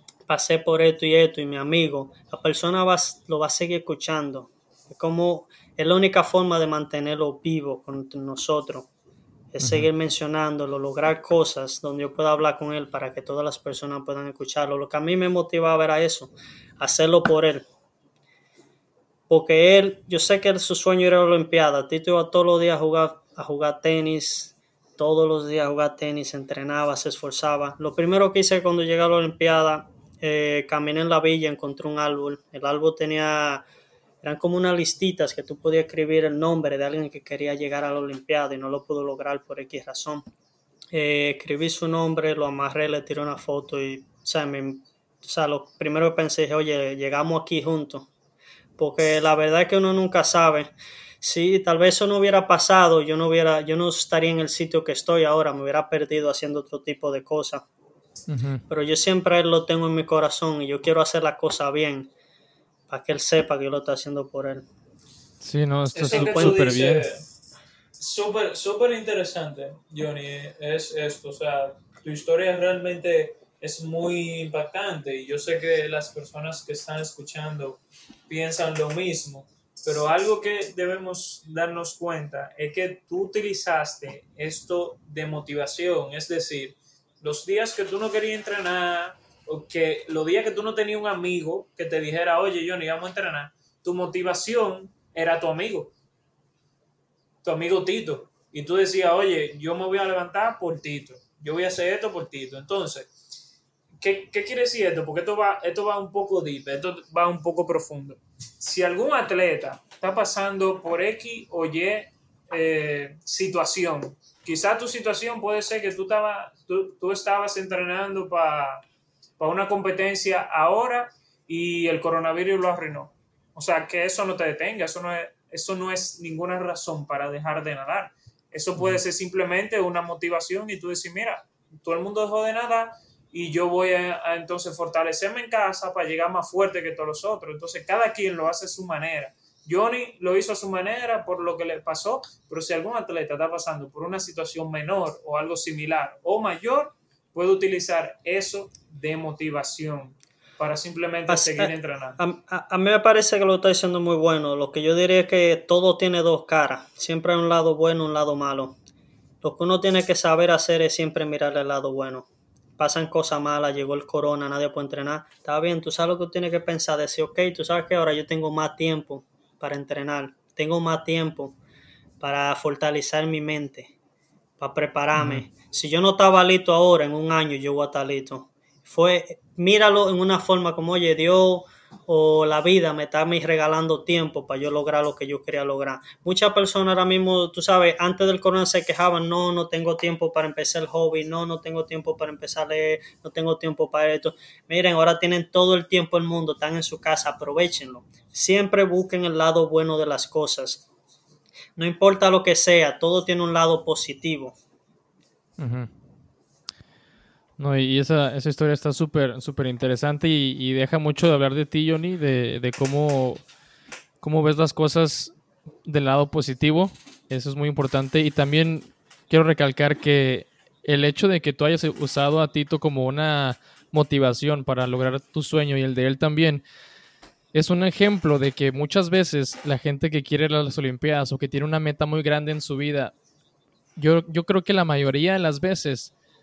pasé por esto y esto y mi amigo, la persona va, lo va a seguir escuchando. Es como, es la única forma de mantenerlo vivo con nosotros. Es seguir mencionándolo, lograr cosas donde yo pueda hablar con él para que todas las personas puedan escucharlo. Lo que a mí me motivaba era eso, hacerlo por él. Porque él, yo sé que su sueño era la Olimpiada. Tito iba todos los días a jugar, a jugar tenis, todos los días jugaba tenis, entrenaba, se esforzaba. Lo primero que hice cuando llegué a la Olimpiada, eh, caminé en la villa, encontré un árbol. El árbol tenía, eran como unas listitas que tú podías escribir el nombre de alguien que quería llegar a la Olimpiada y no lo pudo lograr por X razón. Eh, escribí su nombre, lo amarré, le tiré una foto y, o sea, o sea, lo primero que pensé, oye, llegamos aquí juntos. Porque la verdad es que uno nunca sabe Sí, tal vez eso no hubiera pasado, yo no hubiera, yo no estaría en el sitio que estoy ahora, me hubiera perdido haciendo otro tipo de cosas. Pero yo siempre lo tengo en mi corazón y yo quiero hacer la cosa bien para que él sepa que yo lo estoy haciendo por él. Sí, no, esto es súper bien. Súper, súper interesante, Johnny, es esto. O sea, tu historia realmente es muy impactante y yo sé que las personas que están escuchando piensan lo mismo. Pero algo que debemos darnos cuenta es que tú utilizaste esto de motivación, es decir, los días que tú no querías entrenar, que los días que tú no tenías un amigo que te dijera, oye, Johnny, vamos a entrenar, tu motivación era tu amigo, tu amigo Tito. Y tú decías, oye, yo me voy a levantar por Tito, yo voy a hacer esto por Tito. Entonces, ¿qué, quiere decir esto? Porque esto va, esto va un poco deep, esto va un poco profundo si algún atleta está pasando por X o Y eh, situación, quizá tu situación puede ser que tú, estaba, tú, estabas entrenando para una competencia ahora y el coronavirus lo arruinó. O sea, que eso no te detenga, eso no es, eso no es ninguna razón para dejar de nadar. Eso puede ser simplemente una motivación y tú decir, mira, todo el mundo dejó de nadar, y yo voy a, entonces fortalecerme en casa para llegar más fuerte que todos los otros. Entonces cada quien lo hace a su manera. Johnny lo hizo a su manera por lo que le pasó, pero si algún atleta está pasando por una situación menor o algo similar o mayor, puede utilizar eso de motivación para simplemente seguir entrenando. A, a, mí me parece que lo está diciendo muy bueno. Lo que yo diría es que todo tiene dos caras. Siempre hay un lado bueno, un lado malo. Lo que uno tiene que saber hacer es siempre mirar el lado bueno pasan cosas malas, llegó el corona, nadie puede entrenar. Está bien, tú sabes lo que tú tienes que pensar, decir, ok, tú sabes que ahora yo tengo más tiempo para entrenar, tengo más tiempo para fortalecer mi mente, para prepararme. Si yo no estaba listo ahora, en un año yo voy a estar listo. Fue, míralo en una forma como, oye, Dios o la vida me está regalando tiempo para yo lograr lo que yo quería lograr. Muchas personas ahora mismo, tú sabes, antes del corona se quejaban, no, no tengo tiempo para empezar el hobby, no, no tengo tiempo para empezar a leer, no tengo tiempo para esto. Miren, ahora tienen todo el tiempo del mundo, están en su casa, aprovechenlo. Siempre busquen el lado bueno de las cosas. No importa lo que sea, todo tiene un lado positivo. No, y esa, esa historia está súper, súper interesante y, deja mucho de hablar de ti, Johnny, de, de cómo, cómo ves las cosas del lado positivo. Eso es muy importante. Y también quiero recalcar que el hecho de que tú hayas usado a Tito como una motivación para lograr tu sueño y el de él también, es un ejemplo de que muchas veces la gente que quiere las Olimpiadas o que tiene una meta muy grande en su vida, yo, yo creo que la mayoría de las veces